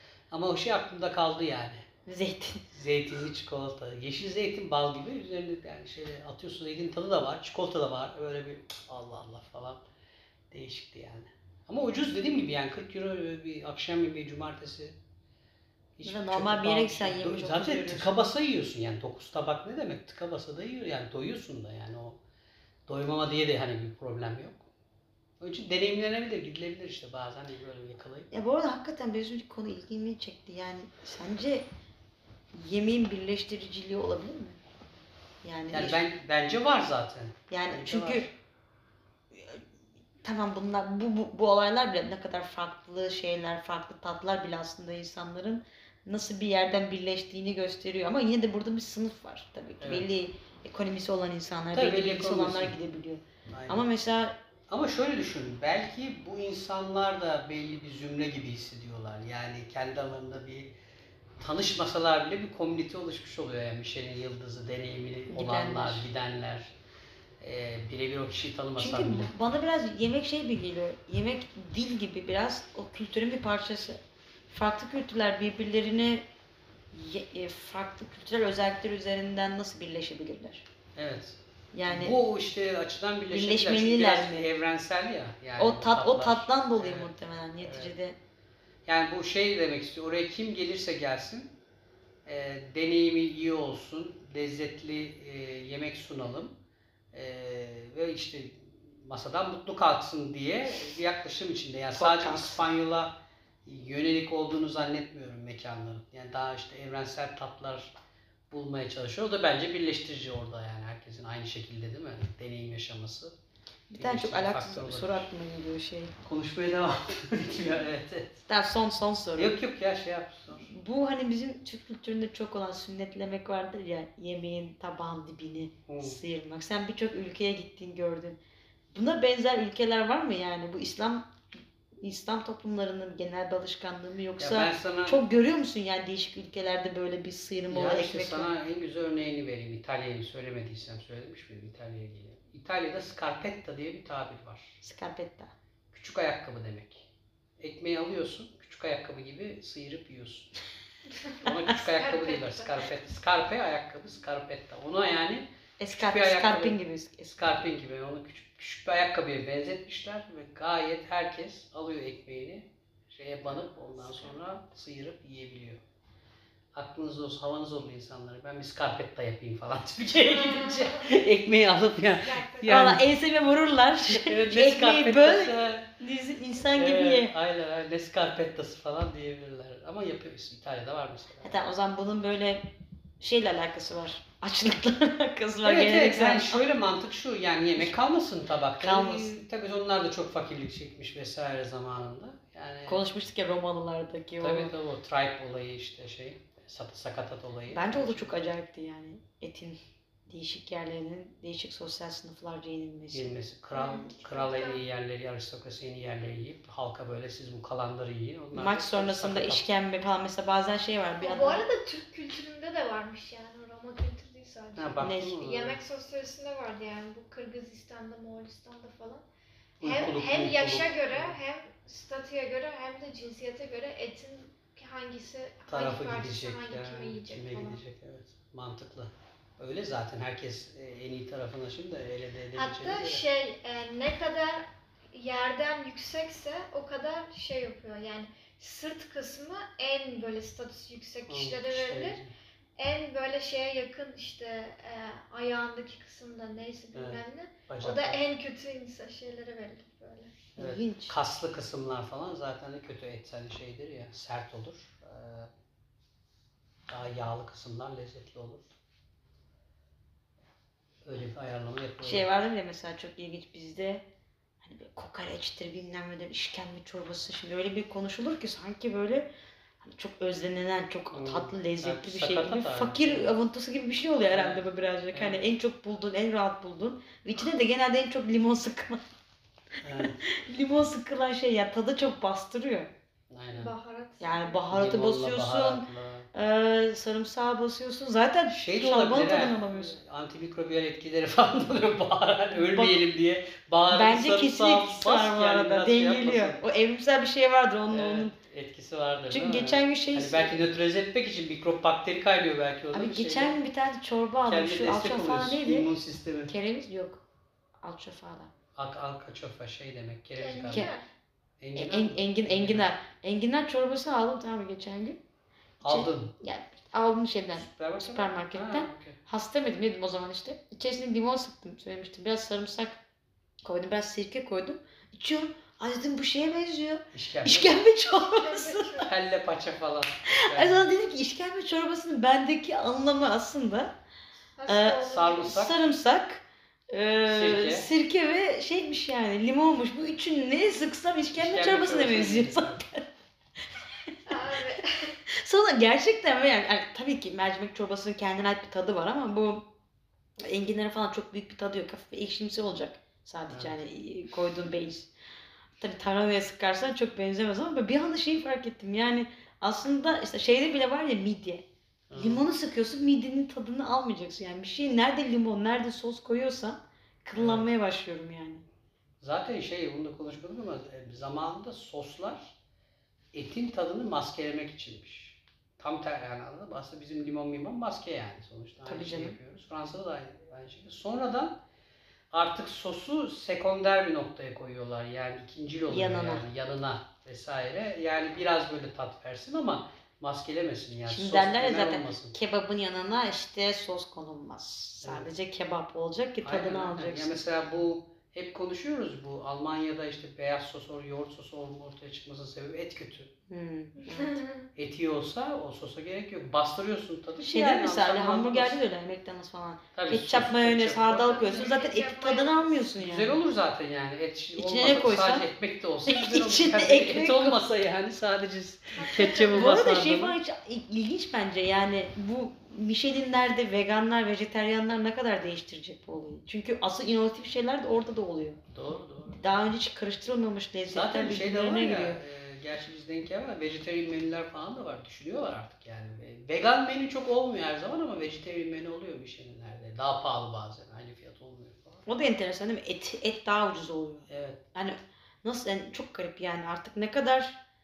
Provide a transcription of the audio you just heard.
Ama o şey aklımda kaldı yani. Zeytin. Zeytinli çikolata, yeşil zeytin bal gibi üzerinde yani şey atıyorsun zeytin tadı da var, çikolata da var. Böyle bir Allah Allah falan değişikti yani. Ama ucuz dediğim gibi yani 40 euro bir akşam yemeği cumartesi. Hiç Ya normal bir yere gitsen yemiş Zaten tıka basa yiyorsun yani 9 tabak ne demek tıka basa da yiyor yani doyuyorsun da yani o doymama diye de hani bir problem yok. Onun için deneyimlenebilir, gidilebilir işte bazen böyle yakalayıp. Ya bu arada hakikaten biraz önceki konu ilgimi çekti. Yani sence yemeğin birleştiriciliği olabilir mi? Yani, Yani ben bence var zaten. yani bence çünkü var. tamam bunlar bu, bu, bu olaylar bile ne kadar farklı şeyler, farklı tatlar bile aslında insanların nasıl bir yerden birleştiğini gösteriyor. Ama yine de burada bir sınıf var tabii ki. Evet. Belli ekonomisi olan insanlar, Tabii, belli ekonomisi. olanlar gidebiliyor. Aynen. Ama mesela Ama şöyle düşün, belki bu insanlar da belli bir zümre gibi hissediyorlar. Yani kendi alanında bir tanışmasalar bile bir komünite oluşmuş oluyor. Yani Michelin yıldızı deneyimli olanlar, gidenler, e, birebir o kişiyi tanımasan Çünkü bile. bana biraz yemek şey bir geliyor. Yemek dil gibi biraz o kültürün bir parçası. Farklı kültürler birbirlerine e, farklı kültürel özellikler üzerinden nasıl birleşebilirler? Evet. Yani bu işte açıdan Birleşmeliler biraz mi? evrensel ya. Yani o tat o tatlar. tattan dolayı Evet. muhtemelen neticede. Yani bu şey demek istiyor. Oraya kim gelirse gelsin, e, deneyimi iyi olsun, lezzetli e, yemek sunalım e, ve işte masadan mutlu kalksın diye bir yaklaşım içinde. Yani sadece. İspanyola yönelik olduğunu zannetmiyorum mekanların. Yani daha işte evrensel tatlar bulmaya çalışıyor. O da bence birleştirici orada yani herkesin aynı şekilde değil mi? Deneyim yaşaması. Bir tane çok alakasız bir soru aklıma geliyor şey. Konuşmaya devam ediyor. evet, evet. Tamam son son soru. Yok yok ya şey yap. sor. Bu hani bizim Türk kültüründe çok olan sünnetlemek vardır ya yemeğin tabağın dibini Hı. sıyırmak. Sen birçok ülkeye gittin gördün. Buna benzer ülkeler var mı yani? Bu İslam İslam toplumlarının genel bir alışkanlığı mı Ya yoksa sana çok görüyor musun yani değişik ülkelerde böyle bir sıyırma Ya olan işte ekmek var? sana en güzel örneğini vereyim. İtalya'yı söylemediysem söylemiş miyim İtalya'ya ilgili? İtalya'da scarpetta diye bir tabir var. Scarpetta. Küçük ayakkabı demek. Ekmeği alıyorsun, küçük ayakkabı gibi sıyırıp yiyorsun. Ona küçük ayakkabı diyorlar. Scarpetta. Scarpe ayakkabı, scarpetta. Ona yani bir ayakkabı. scarpin gibi. scarpin gibi onu küçük, küçük bir ayakkabıya benzetmişler ve gayet herkes alıyor ekmeğini şeye banıp ondan sonra sıyırıp yiyebiliyor. Aklınız olsun, havanız olur insanlara. Ben bir scarpetta yapayım falan Türkiye'ye gidince ekmeği alıp ya. Yani- Valla enseme vururlar. Evet, Ekmeği böl, dizi insan gibi Evet, ye. aynen aynen. Ne scarpettası falan diyebilirler. Ama yapıyoruz. İtalya'da var mesela. Hatta o zaman bunun böyle şeyle alakası var. Açlıkla alakası var. Evet, evet yani şöyle mantık şu yani yemek kalmasın tabakta. Kalmasın. Ee, Tabii onlar da çok fakirlik çekmiş vesaire zamanında. Yani Konuşmuştuk ya Romalılardaki o. tabii tabii o tripe olayı işte şey sakatat olayı. Bence o da çok acayipti yani. Etin değişik yerlerinin değişik sosyal sınıflarca yenilmesi. Yenmesi. Kral, Evet, kral en iyi yerleri, aristokrasi en iyi yerleri yiyip halka böyle siz bu kalanları yiyin. Onlar Maç da sonrasında sakatat. işkembe falan mesela bazen şey var bir Bu adam. arada Türk kültüründe de varmış yani. Roma kültürü değil sadece. Ha, Ne? Yemek sosyolojisinde vardı yani bu Kırgızistan'da, Moğolistan'da falan. Uykuluk, Hem, hem uykuluk. yaşa göre hem statüye göre hem de cinsiyete göre etin hangisi tarafı hangi gidecek, hangi yani, kime yiyecek kime falan. gidecek evet mantıklı. Öyle zaten herkes e, en iyi tarafına şimdi elde edebileceğini Hatta göre. şey e, ne kadar yerden yüksekse o kadar şey yapıyor yani sırt kısmı en böyle statüsü yüksek kişilere verilir. En böyle şeye yakın işte e, ayağındaki kısımda neyse bilmem ne. O bacaklar. da en kötü insan şeylere verilir böyle. Evet, İlginç. Kaslı kısımlar falan zaten de kötü et hani şeydir ya sert olur. Ee, daha yağlı kısımlar lezzetli olur. Öyle bir ayarlama yapıyorlar. Şey vardı bile mesela çok ilginç bizde hani böyle kokoreçtir bilmem nedir işkembe çorbası şimdi öyle bir konuşulur ki sanki böyle çok özlenilen çok Hmm. tatlı lezzetli bir şey gibi fakir avuntusu gibi bir şey oluyor herhalde Evet. bu birazcık hani Evet. en çok bulduğun en rahat bulduğun ve içine de genelde en çok limon sıkılan Evet, limon sıkılan şey ya tadı çok bastırıyor. aynen. Baharat. Yani baharatı Limonla, basıyorsun, baharatla. eee sarımsağı basıyorsun. Zaten Şey olabilir tadını alamıyorsun. Antimikrobiyal etkileri falan oluyor baharat ölmeyelim diye. Baharat Bence kesin sarımsağı etkisi bas var bu arada. şey Dengeliyor. yapmasın. o evrimsel bir şey vardır onun Evet, onun. Etkisi vardır Çünkü değil mi? geçen gün şey Hani belki nötralize etmek için mikrop bakteri kaynıyor belki orada. Abi şeyler. geçen gün bir tane çorba aldım. Kendi Şu destek alçofalı oluyorsun. neydi? İmmün sistemi. Kereviz yok. Alçofalı. Ak alkaçofa şey demek. Kereviz Enginar. galiba. E, Enginar en, mı? engin, enginar. Enginar çorbası aldım tamam mı geçen gün. Aldın. Yani aldım şeyden. Süpermarketten. Süpermarketten. Ha, okey. Hasta mıydım yedim o zaman işte. İçerisine limon sıktım söylemiştim. Biraz sarımsak koydum. Biraz sirke koydum. İçiyorum. Ay dedim bu şeye benziyor. İşkembe. İşkembe çorbası. Kelle paça falan. Ay sonra dedim ki işkembe çorbasının bendeki anlamı aslında olunca- sarımsak. sarımsak, e, Sirke. sirke. ve şeymiş yani limonmuş. Bu üçünü neye sıksam işkembe, İşkembe çorbasına çorbası benziyor. Abi, Sonra gerçekten yani, yani tabii ki mercimek çorbasının kendine ait bir tadı var ama bu enginlerin falan çok büyük bir tadı yok. Hafif ekşimsi olacak sadece Evet. yani koyduğun base. Tabii tarhanaya sıkarsan çok benzemez ama bir anda şeyi fark ettim. Yani aslında işte şeyde bile var ya midye. Hı. Limonu sıkıyorsun midyenin tadını almayacaksın. Yani bir şey nerede limon, nerede sos koyuyorsan kıllanmaya başlıyorum yani. Zaten şey bunu da konuşmadık ama e, zamanında soslar etin tadını maskelemek içinmiş. Tam ter yani anladın mı? Aslında bizim limon limon maske yani sonuçta. Aynı Tabii canım. yapıyoruz. Fransa'da da aynı, aynı şekilde. Sonradan artık sosu sekonder bir noktaya koyuyorlar. Yani ikincil oluyor Yanına. yani yanına vesaire. Yani biraz böyle tat versin ama maskelemesin yani. Şimdi sos derler ya zaten olmasın. kebabın yanına işte sos konulmaz. Sadece kebap olacak ki tadını aynen. alacaksın. Ya mesela bu hep konuşuyoruz bu Almanya'da işte beyaz sos, yoğurt sosu ortaya çıkmasının sebebi et kötü. Hmm. Et iyi olsa o sosa gerek yok. Bastırıyorsun tadı. Şey yani mesela ansamlı hamburgerde de öyle McDonald's falan. Tabii Ketçap, sos, mayonez, ketçap. hardal koyuyorsun. Zaten Ketçap, eti tadını almıyorsun yani. Güzel olur zaten yani. Et İçine olmasa ne koysan? sadece ekmek de olsa güzel olur. İçine Yani ekmek et olmasa yani sadece ketçapı Bu arada şey falan ilginç bence yani bu Michelin'lerde veganlar, vejeteryanlar ne kadar değiştirecek bu olayı? Çünkü asıl inovatif şeyler de orada da oluyor. Doğru doğru. Daha önce hiç karıştırılmamış lezzetler Zaten şey de var ya, giriyor. e, gerçi biz denk ama vegetarian menüler falan da var. Düşünüyorlar artık yani. E, Vegan menü çok olmuyor her zaman ama vegetarian menü oluyor Michelin'lerde. Daha pahalı bazen. Aynı fiyat olmuyor falan. O da enteresan değil mi? Et, et daha ucuz oluyor. Evet. Yani nasıl yani çok garip yani artık ne kadar